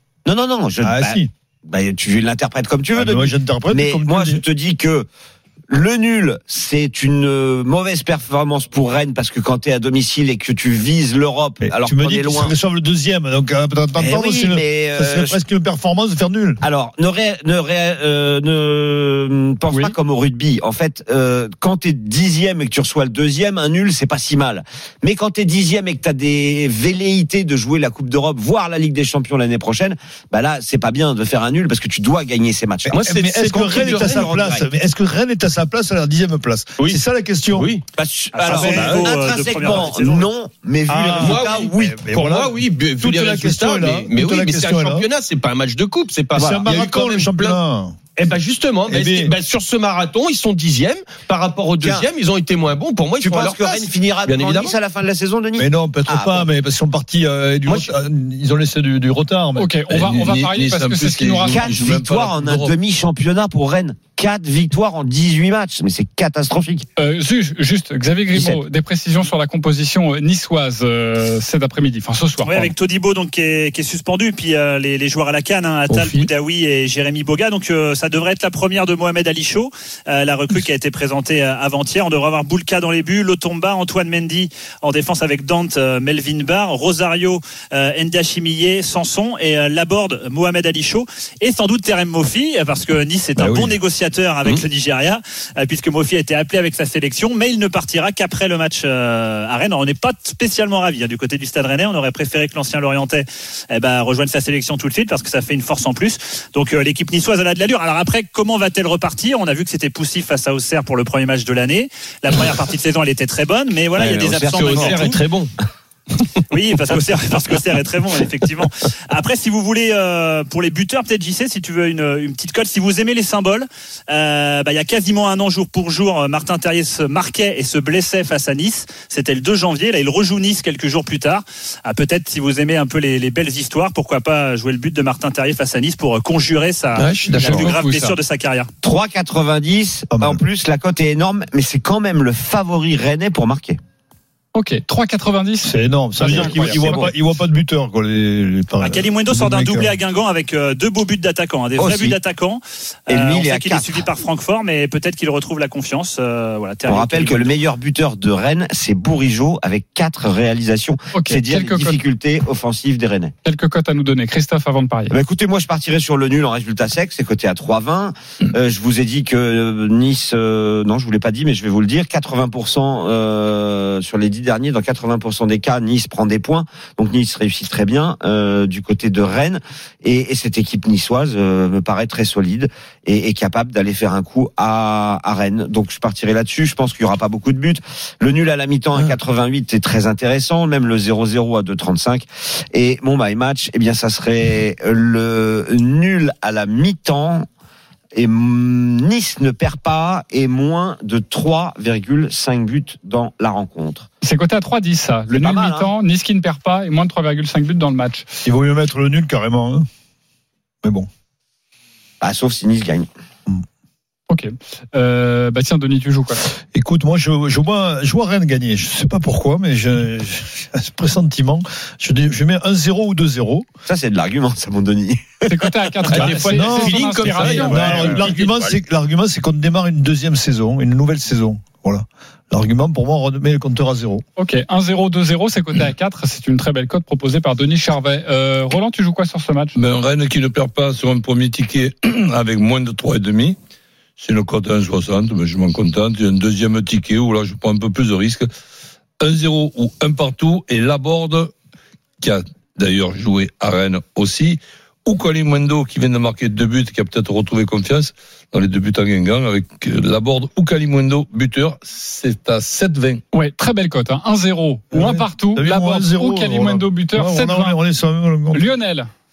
Non, non, non. Je, Ah bah, si. bah, tu l'interprètes comme tu veux. Ah, mais moi j'interprète Mais comme moi, je te dis que le nul, c'est une euh, mauvaise performance pour Rennes parce que quand tu es à domicile et que tu vises l'Europe, alors tu me dis loin. reçoivent le deuxième, donc euh, Eh oui, ça serait euh, presque une performance de faire nul. Alors, ne, ré- ne, ré- euh, ne pense Oui. pas comme au rugby. En fait, euh, quand t'es dixième et que tu reçois le deuxième, un nul, c'est pas si mal. Mais quand t'es dixième et que t'as des velléités de jouer la Coupe d'Europe, voire la Ligue des Champions l'année prochaine, bah là, c'est pas bien de faire un nul parce que tu dois gagner ces matchs. Moi, c'est- mais c'est est-ce que Rennes est à sa place direct. Mais est-ce que Rennes est à sa place à la dixième place Oui. C'est ça la question. Oui. Bah, alors, son niveau, euh, de première intrinsèquement, non, mais vu Ah, les résultats, Moi, oui. Mais Pour voilà. moi, oui. Vu Toute les la résultats, question est là. mais, mais oui, la mais c'est un championnat, c'est pas un match de coupe, c'est pas. C'est un marathon le plein- championnat. Eh ben justement, Eh ben, ben, sur ce marathon, ils sont dixièmes par rapport au deuxième. Ils ont été moins bons. Pour moi, ils Tu penses que. Rennes finira Bien évidemment. Nice à la fin de la saison, Denis Mais non, peut-être Ah, pas, mais parce qu'ils sont partis euh, du Moi, retard- ils ont laissé du, du retard. mais- Ok, on va, on va parier parce que c'est ce qui nous rassure. Quatre victoires en un d'Europe. demi-championnat pour Rennes. 4 victoires en 18 matchs. Mais c'est catastrophique. Euh, ju- juste, Xavier Grimaud, des précisions sur la composition euh, niçoise euh, cet après-midi, enfin ce soir. Oui, avec Todibo donc qui est, qui est suspendu, puis euh, les, les joueurs à la canne, hein, Atal. Boudaoui et Jérémy Boga. Donc euh, ça devrait être la première de Mohamed Ali Chaud, euh, la recrue qui a été présentée euh, avant-hier. On devrait avoir Boulka dans les buts, Lotomba, Antoine Mendy en défense avec Dante, euh, Melvin Barr, Rosario, Ndachimie, Sanson et Laborde, Mohamed Ali Chaud et sans doute Terem Mofi parce que Nice est un Bah oui. bon négociateur avec le Nigeria puisque Mofi a été appelé avec sa sélection, mais il ne partira qu'après le match à Rennes. Alors, on n'est pas spécialement ravis hein, du côté du Stade Rennais. On aurait préféré que l'ancien Lorientais eh ben, rejoigne sa sélection tout de suite parce que ça fait une force en plus. Donc euh, l'équipe niçoise elle a de l'allure. Alors après, comment va-t-elle repartir? On a vu que c'était poussif face à Auxerre pour le premier match de l'année. La première partie de saison, elle était très bonne, mais voilà, il y a des absents. Auxerre est très bon. Oui, parce qu'Auxerre, parce qu'Auxerre est très bon, effectivement. Après, si vous voulez, euh, pour les buteurs, peut-être JC, si tu veux une, une petite cote, si vous aimez les symboles, euh, bah, il y a quasiment un an, jour pour jour, euh, Martin Terrier se marquait et se blessait face à Nice. C'était le 2 janvier. Là, il rejoue Nice quelques jours plus tard. Ah, peut-être, si vous aimez un peu les, les belles histoires, pourquoi pas jouer le but de Martin Terrier face à Nice pour conjurer sa, Ouais, la plus grave ça. blessure de sa carrière. 3,90. Pas mal. En plus, la cote est énorme, mais c'est quand même le favori rennais pour marquer. Ok, 3,90. C'est énorme. Ça veut C'est dire qu'il incroyable. il voit C'est pas, il voit pas de buteur, quoi, les, les Ah, Kalimundo sort d'un doublé à Guingamp avec euh, deux beaux buts d'attaquants, hein, des vrais buts d'attaquants. Et lui, on il est qu'il est quatre. suivi par Francfort, mais peut-être qu'il retrouve la confiance. Euh, voilà, On rappelle que le meilleur buteur de Rennes, c'est Bourigeau avec 4 réalisations. Ok, c'est dire les quelques cotes, difficultés offensives des Rennais. quelques cotes à nous donner. Christophe, avant de parier. Bah écoutez, moi je partirais sur le nul en résultat sec, c'est coté à 3,20. Euh, je vous ai dit que euh, Nice, euh, non je vous l'ai pas dit, mais je vais vous le dire, 80% euh, sur les 10 derniers, dans 80% des cas, Nice prend des points. Donc Nice réussit très bien euh, du côté de Rennes. Et, et cette équipe niçoise euh, me paraît très solide et, et capable d'aller faire un coup à, à Rennes. Donc je partirai là-dessus. Je pense qu'il y aura pas beaucoup de buts. Le nul à la mi-temps à 88 est très intéressant, même le 0-0 à 2,35. Et mon my match, eh bien ça serait le nul à la mi-temps. Et Nice ne perd pas et moins de 3,5 buts dans la rencontre. C'est coté à 3,10 ça. Le nul mi-temps, Nice qui ne perd pas et moins de 3,5 buts dans le match. Il vaut mieux mettre le nul carrément. hein. Mais bon. Ah, sauf si Nice gagne. Ok. Euh, bah tiens, Denis, tu joues quoi Écoute, moi, je, je, vois, je vois Rennes gagner. Je sais pas pourquoi, mais j'ai un pressentiment. Je, dis- je mets 1-0 ou 2-0. Ça, c'est de l'argument, ça, mon Denis. C'est coté à 4 Ah, des fois, non, feeling comme ça. L'argument, c'est l'argument, c'est qu'on démarre une deuxième saison, une nouvelle saison. Voilà. L'argument, pour moi, on remet le compteur à zéro. Ok, 1-0, 2-0, c'est coté à 4. C'est une très belle cote proposée par Denis Charvet. Euh, Roland, tu joues quoi sur ce match? Ben, Rennes qui ne perd pas sur un premier ticket avec moins de 3,5. C'est une cote à 1,60, mais je m'en contente. Il y a un deuxième ticket où là, je prends un peu plus de risques. 1-0 ou 1 partout. Et Laborde, qui a d'ailleurs joué à Rennes aussi. Ou Kalimundo, qui vient de marquer deux buts, qui a peut-être retrouvé confiance dans les deux buts à Guingamp, avec euh, Laborde ou Kalimundo, buteur. C'est à 7,20. Ouais, très belle cote. Hein. 1-0 ou Ouais. un partout. T'as vu, La moi, Borde 1-0, ou Kalimundo buteur, Ouais, on, a- 7-20. on est sur le même- Lionel,